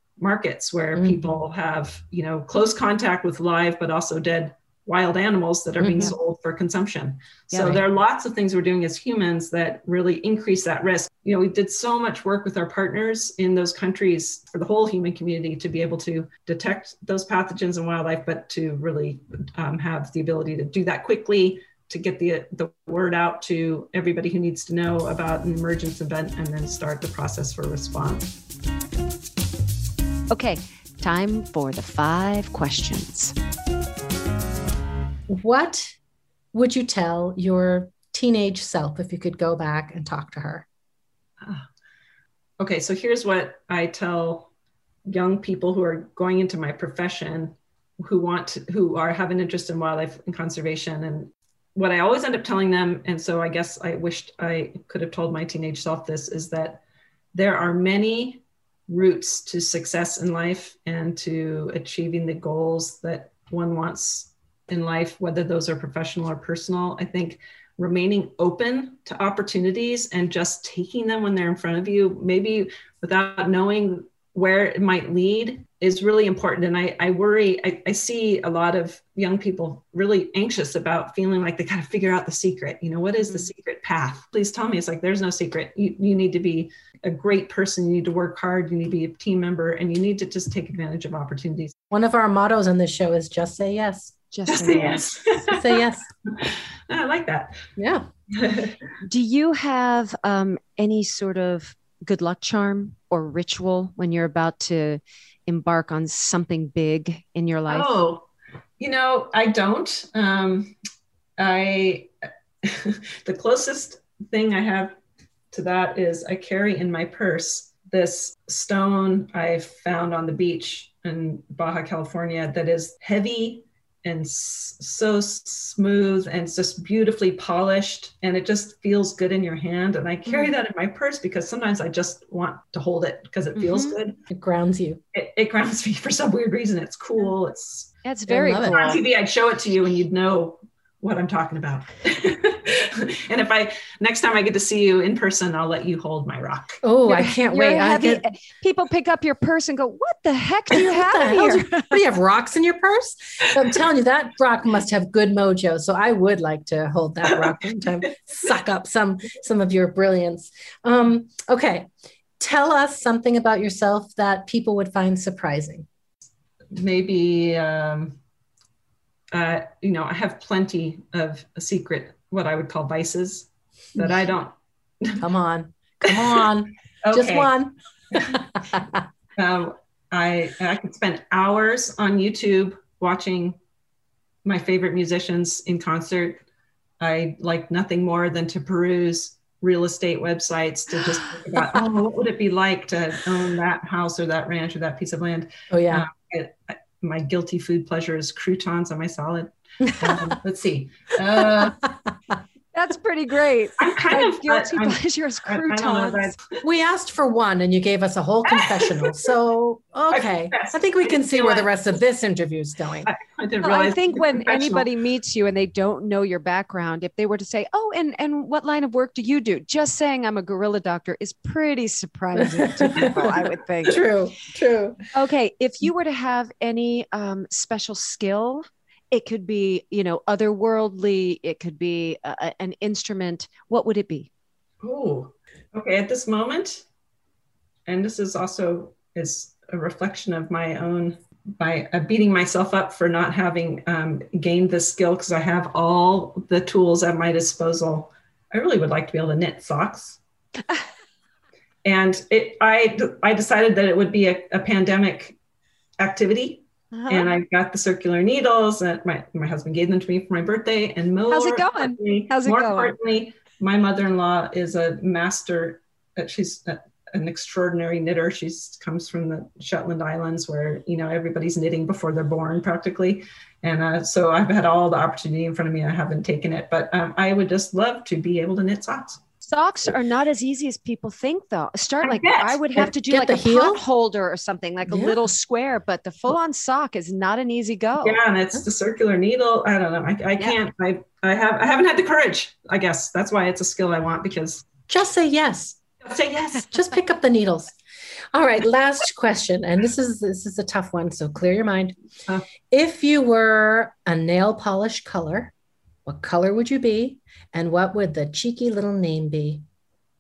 markets where mm-hmm. people have you know close contact with live but also dead wild animals that are being mm-hmm. sold for consumption. Yeah, so right. there are lots of things we're doing as humans that really increase that risk. You know, we did so much work with our partners in those countries for the whole human community to be able to detect those pathogens in wildlife, but to really um, have the ability to do that quickly to get the the word out to everybody who needs to know about an emergence event and then start the process for response. Okay, time for the five questions what would you tell your teenage self if you could go back and talk to her? Ah. Okay, so here's what I tell young people who are going into my profession who want to, who are have an interest in wildlife and conservation and what I always end up telling them and so I guess I wished I could have told my teenage self this is that there are many routes to success in life and to achieving the goals that one wants in life, whether those are professional or personal. I think remaining open to opportunities and just taking them when they're in front of you, maybe without knowing where it might lead, is really important. And I, I worry, I, I see a lot of young people really anxious about feeling like they got to figure out the secret. You know, what is the mm-hmm. secret path? Please tell me. It's like, there's no secret. You, you need to be a great person. You need to work hard. You need to be a team member and you need to just take advantage of opportunities. One of our mottos on this show is just say yes. Just, Just say yes. yes. say yes. I like that. Yeah. Do you have um, any sort of good luck charm or ritual when you're about to embark on something big in your life? Oh, you know, I don't. Um, I the closest thing I have to that is I carry in my purse this stone I found on the beach in Baja California that is heavy and so smooth and just beautifully polished and it just feels good in your hand. And i carry mm-hmm. that in my purse because sometimes i just want to hold it because it feels mm-hmm. good. It grounds you. It, it, grounds me for some weird reason. It's cool. It's it's very cool on tv i'd show it to you and you'd know what I'm talking about. and if I next time I get to see you in person, I'll let you hold my rock. Oh, I can't wait. Heavy, get... People pick up your purse and go, "What the heck do you have here? do you have rocks in your purse?" I'm telling you, that rock must have good mojo. So I would like to hold that rock one time, suck up some some of your brilliance. Um, okay, tell us something about yourself that people would find surprising. Maybe. Um, uh, you know, I have plenty of secret, what I would call vices that I don't. Come on, come on, just one. um, I I could spend hours on YouTube watching my favorite musicians in concert. I like nothing more than to peruse real estate websites to just think about, oh, what would it be like to own that house or that ranch or that piece of land? Oh yeah. Uh, I, my guilty food pleasure is croutons on my salad. Um, let's see. Uh, that's pretty great. I'm kind my of guilty uh, pleasure is croutons. We asked for one, and you gave us a whole confessional. So okay, I, I think we can see where the rest of this interview is going. I, I didn't realize. I think when anybody meets you and they don't know your background, if they were to say, "Oh, and and what line of work do you do?" Just saying I'm a gorilla doctor is pretty surprising to people. I would think. True. True. Okay, if you were to have any um, special skill it could be you know otherworldly it could be a, an instrument. What would it be? Oh okay at this moment and this is also is a reflection of my own by uh, beating myself up for not having um, gained this skill because i have all the tools at my disposal. I really would like to be able to knit socks. And it, I, I decided that it would be a, a pandemic activity uh-huh. And I got the circular needles and my, my husband gave them to me for my birthday. And more How's it going? How's it more going? importantly, my mother-in-law is a master. Uh, she's a, an extraordinary knitter. She comes from the Shetland Islands where, you know, everybody's knitting before they're born practically. And uh, so I've had all the opportunity in front of me. I haven't taken it, but um, I would just love to be able to knit socks. Socks are not as easy as people think, though. Start like I would have to do like a heel? pot holder or something, like yeah. a little square, but the full on sock is not an easy go. Yeah, and it's the circular needle. I don't know. I, I can't. I I have I haven't had the courage. I guess that's why it's a skill I want because just say yes. Just say yes. just pick up the needles. All right, last question, and this is this is a tough one, so clear your mind. Uh, if you were a nail polish color, what color would you be? And what would the cheeky little name be?